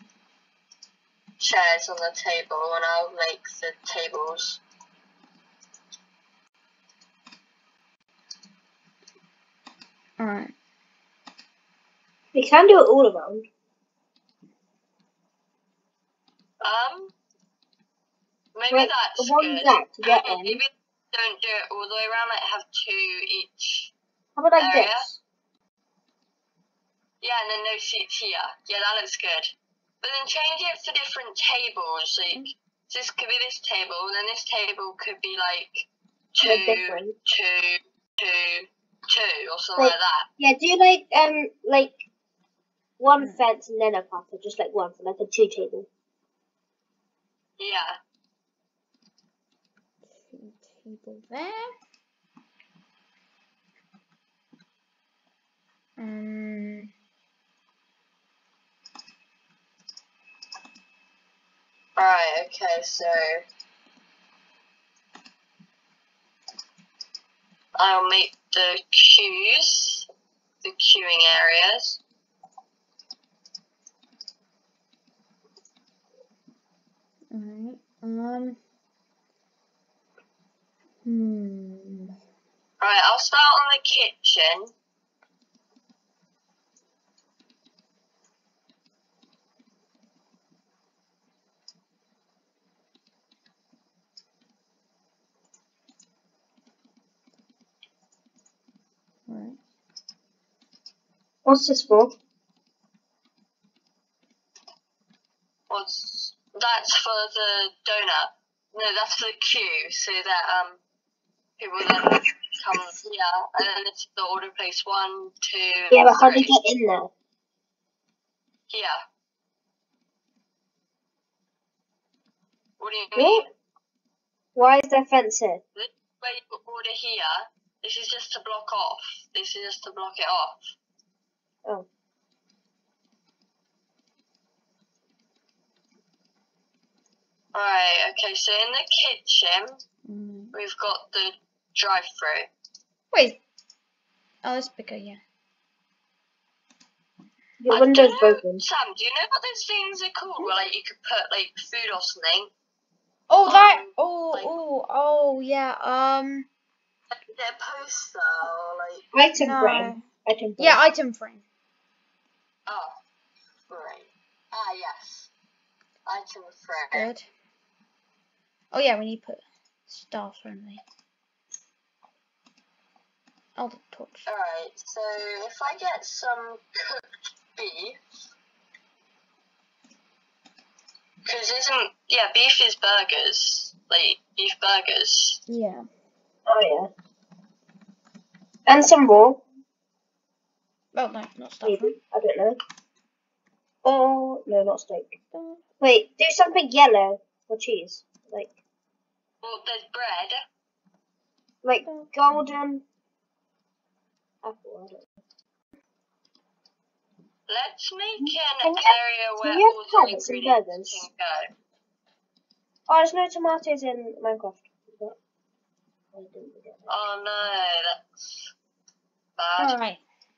chairs on the table, and I'll make the tables. Alright. We can do it all around. Um, maybe Right, that's the one good. black to get in. Maybe don't do it all the way around. Like have two each. How about like Area? this? Yeah, and then no seats here. Yeah, that looks good. But then change it to different tables. Like this could be this table, and then this table could be like two, two, two, two, or something Like- like that. Yeah, do you like um like one fence and then a carpet, just like one for like a two table. Yeah. Table there. Um, Alright, okay, so I'll make the queues, the queuing areas. alright. Um. Hmm. Alright, I'll start on the kitchen. Right. What's this for? What's that's for the donut. No, that's for the queue, so that um people then come here and then it's the order place one, two, Yeah, but how do three. you get in there? Here. What do you mean? Why is there a fence here? This where you order here, this is just to block off. This is just to block it off. Oh. Alright, okay, so in the kitchen, Mm. we've got the drive through. Wait. Oh, that's bigger, yeah. Your I window's don't know- broken. Sam, do you know what those things are called? Where like you could put like food or something? Oh, that. Um, Oh, like- oh, oh, yeah. Um. Like their poster or like Item No. frame. Item frame. Yeah, item frame. oh right. Ah yes. Item frame. Good. Oh yeah, we need to put star friendly. Oh, the torch. Alright, so if I get some cooked beef. Because isn't. Yeah, beef is burgers. Like, beef burgers. Yeah. Oh yeah. And some raw. Oh no, not stuff. Maybe. I don't know. Oh no, not steak. Wait, do something yellow for cheese. Like Well, there's bread. like golden apple. I don't know. Let's make an Can you- area can where all the and ingredients can go. Oh, there's no tomatoes in Minecraft. But I didn't forget that. Oh no, that's bad. Alright.